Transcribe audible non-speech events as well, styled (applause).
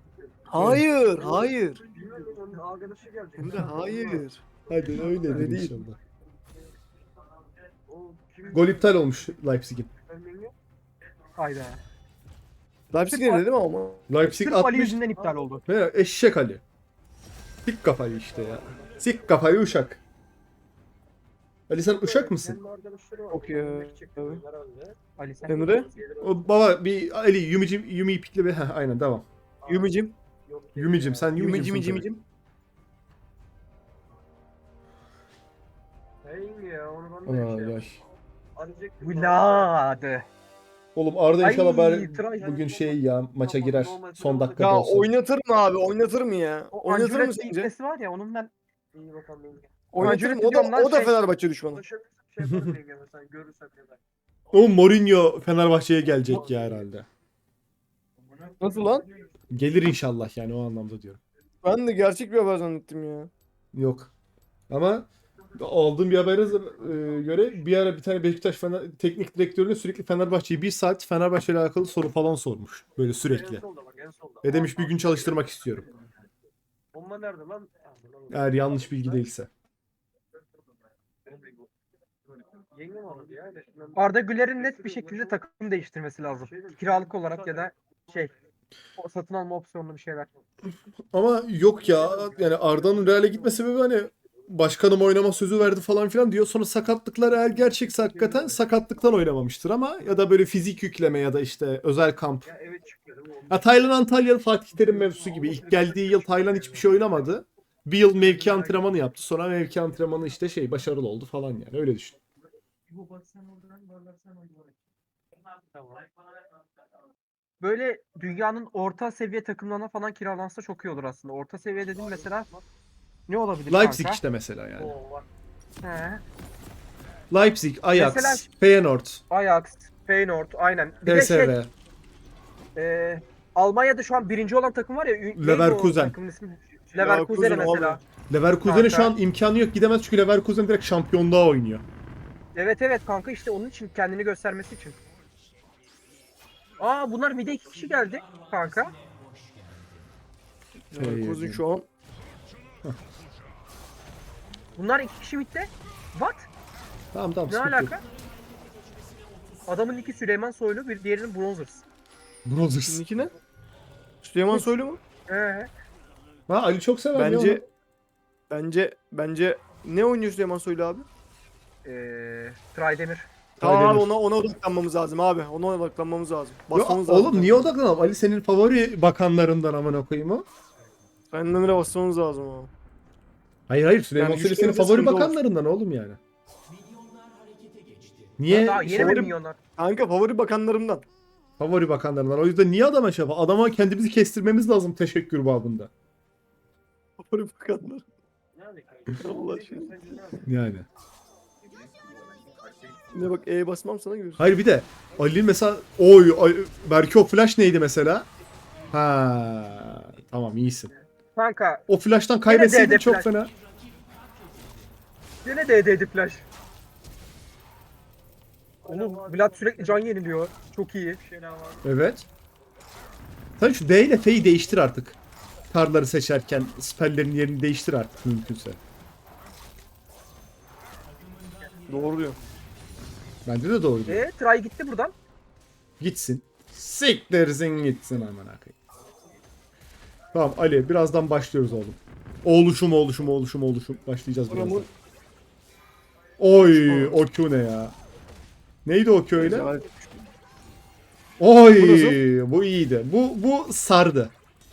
Hayır, hayır. Arkadaşı gelecek. Emre hayır. Hadi öyledir Öyle değil. inşallah. Gol iptal olmuş Leipzig'in. Hayda. Leipzig nerede değil mi ama? Leipzig Sırf Ali 60. yüzünden iptal oldu. Ne? Eşek Ali. Sik kafayı işte ya. Sik kafayı uşak. Ali sen uşak mısın? Herhalde. Ali sen. Emre? O baba bir Ali Yumi'cim Yumi'yi pikle bir. Heh, aynen devam. Yumicim. Yok, Yumi'cim sen Yumicim, Yumi'cimsin. Yumicim, tabii. Yumicim. Ay ay. Vlad. Oğlum Arda inşallah bari bugün şey ya maça girer. Son dakikada Ya olsa. oynatır mı abi? Oynatır mı ya? O Oynatır mı Ancelotti sence? iplesi var ya onun ben. İyi bakalım. Oynatır mı? O diyorum da, lan o da şey- Fenerbahçe düşmanı. Şey yaparız yenge mesela görürsem ya da. Oğlum Mourinho Fenerbahçe'ye gelecek ya herhalde. Nasıl lan? Gelir inşallah yani o anlamda diyorum. Ben de gerçek bir haber zannettim ya. Yok. Ama aldığım bir habere e, göre bir ara bir tane Beşiktaş Fener, teknik direktörüne sürekli Fenerbahçe'yi bir saat Fenerbahçe ile alakalı soru falan sormuş. Böyle En sürekli. solda bak en solda. Ve demiş bir gün çalıştırmak istiyorum. Bomba nerede lan? Eğer yanlış bilgi değilse. Arda Güler'in net bir şekilde takım değiştirmesi lazım. Kiralık olarak ya da şey o satın alma opsiyonlu bir şeyler. Ama yok ya yani Arda'nın Real'e gitme sebebi hani başkanım oynama sözü verdi falan filan diyor. Sonra sakatlıklar eğer gerçekse hakikaten sakatlıktan oynamamıştır ama ya da böyle fizik yükleme ya da işte özel kamp. Ya eve çıkıyordum. Ya Taylan Antalyalı Fatih Terim mevzusu gibi. İlk geldiği yıl Taylan hiçbir şey oynamadı. Bir yıl mevki antrenmanı yaptı. Sonra mevki antrenmanı işte şey başarılı oldu falan yani öyle düşün. Böyle dünyanın orta seviye takımlarına falan kiralansa çok iyi olur aslında. Orta seviye dediğim mesela ne olabilir Leipzig kanka? işte mesela yani. Oo. He. Leipzig, Ajax, Mesela- Feyenoord, Ajax, Feyenoord aynen. Bir de şey, PSV, e, Almanya'da şu an birinci olan takım var ya. Ü- neydi o Leverkusen. takımın ismi? Leverkusen Leverkusen mesela. abi. Leverkusen'in şu an imkanı yok gidemez çünkü Leverkusen direkt şampiyonluğa oynuyor. Evet evet kanka işte onun için kendini göstermesi için. Aa bunlar bir de iki kişi geldi kanka. Leverkusen şu an Bunlar iki kişi bitti. What? Tamam tamam Ne sıkıntı yok. alaka? Adamın iki Süleyman Soylu, bir diğerinin Bronzers. Brothers. Sizinki ne? Süleyman Soylu mu? Ee, Ha Ali çok sever ya Bence onu. bence bence ne oynuyor Süleyman Soylu abi? ee, Traydemir. Tamam abi ona ona odaklanmamız lazım abi. Ona odaklanmamız lazım. Yo, Basmamız lazım. oğlum niye odaklanalım? Ali senin favori bakanlarından amına koyayım o. Ben Demir'e basmamız lazım abi. Hayır hayır Süleyman Yani Soylu senin favori bakanlarından oğlum yani. Niye? Daha yeni favori- mi milyonlar? Kanka favori bakanlarımdan. Favori bakanlarından. O yüzden niye adama şey? Adama kendimizi kestirmemiz lazım teşekkür babında. Favori bakanlar. (laughs) Allah aşkına. Yani. Ne bak E basmam sana görürsün. Hayır bir de Ali mesela oy, ay, belki o flash neydi mesela? Ha tamam iyisin. Kanka O flash'tan kaybetseydin çok flash. fena. yine DD'di flash. Oğlum Vlad sürekli can yeniliyor. Çok iyi. Evet. Sen şu D ile F'yi değiştir artık. Karları seçerken spelllerin yerini değiştir artık mümkünse. Doğru diyor. Bence de doğru. diyor. E Tray gitti buradan. Gitsin. Siktirsin gitsin aman akıyım. Tamam Ali birazdan başlıyoruz oğlum. Oğluşum oğluşum oğluşum oğluşum. Başlayacağız birazdan. Oy o Q ne ya? Neydi o Q öyle? Oy Bu bu iyiydi. Bu bu sardı.